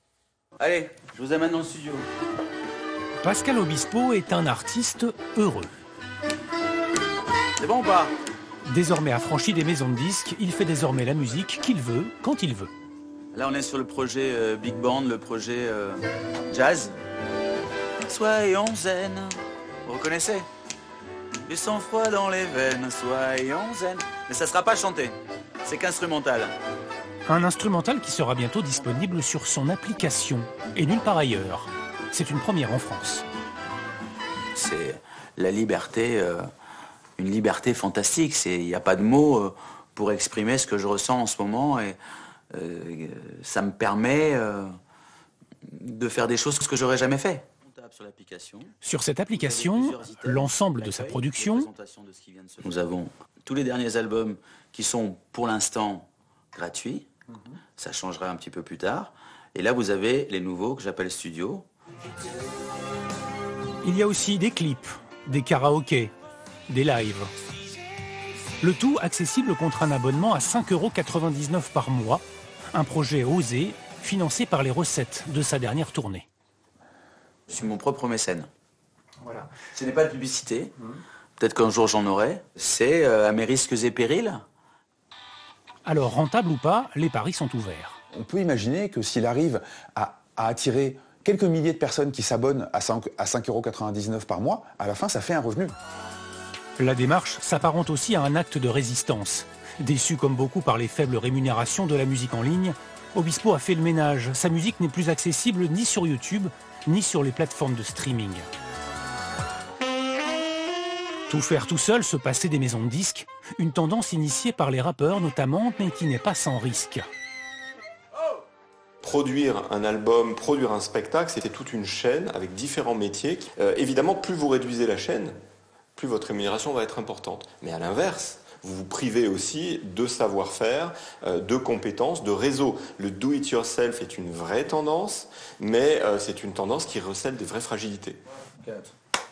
Allez, je vous amène dans le studio. Pascal Obispo est un artiste heureux. C'est bon ou pas? Désormais affranchi des maisons de disques, il fait désormais la musique qu'il veut, quand il veut. Là, on est sur le projet euh, Big Band, le projet euh, jazz. Soyons zen, vous reconnaissez? Du sang-froid dans les veines, soyons zen. Mais ça sera pas chanté, c'est qu'instrumental. Un instrumental qui sera bientôt disponible sur son application et nulle part ailleurs. C'est une première en France. C'est la liberté. Euh, une liberté fantastique. Il n'y a pas de mots euh, pour exprimer ce que je ressens en ce moment et euh, ça me permet euh, de faire des choses que j'aurais jamais fait. Sur cette application, l'ensemble de sa production. Nous avons tous les derniers albums qui sont pour l'instant gratuits. Mhm. Ça changera un petit peu plus tard. Et là, vous avez les nouveaux que j'appelle studio. Il y a aussi des clips, des karaokés, des lives. Le tout accessible contre un abonnement à 5,99€ par mois, un projet osé, financé par les recettes de sa dernière tournée. Je suis mon propre mécène. Voilà. Ce n'est pas de publicité, peut-être qu'un jour j'en aurai, c'est euh, à mes risques et périls. Alors, rentable ou pas, les paris sont ouverts. On peut imaginer que s'il arrive à, attirer quelques milliers de personnes qui s'abonnent à 5,99€ par mois, à la fin, ça fait un revenu. La démarche s'apparente aussi à un acte de résistance. Déçu comme beaucoup par les faibles rémunérations de la musique en ligne, Obispo a fait le ménage. Sa musique n'est plus accessible ni sur YouTube, ni sur les plateformes de streaming. Tout faire tout seul, se passer des maisons de disques, une tendance initiée par les rappeurs notamment, mais qui n'est pas sans risque. Produire un album, produire un spectacle, c'était toute une chaîne avec différents métiers. Euh, évidemment, plus vous réduisez la chaîne, plus votre rémunération va être importante. Mais à l'inverse, vous vous privez aussi de savoir-faire, euh, de compétences, de réseaux. Le do-it-yourself est une vraie tendance, mais euh, c'est une tendance qui recèle des vraies fragilités.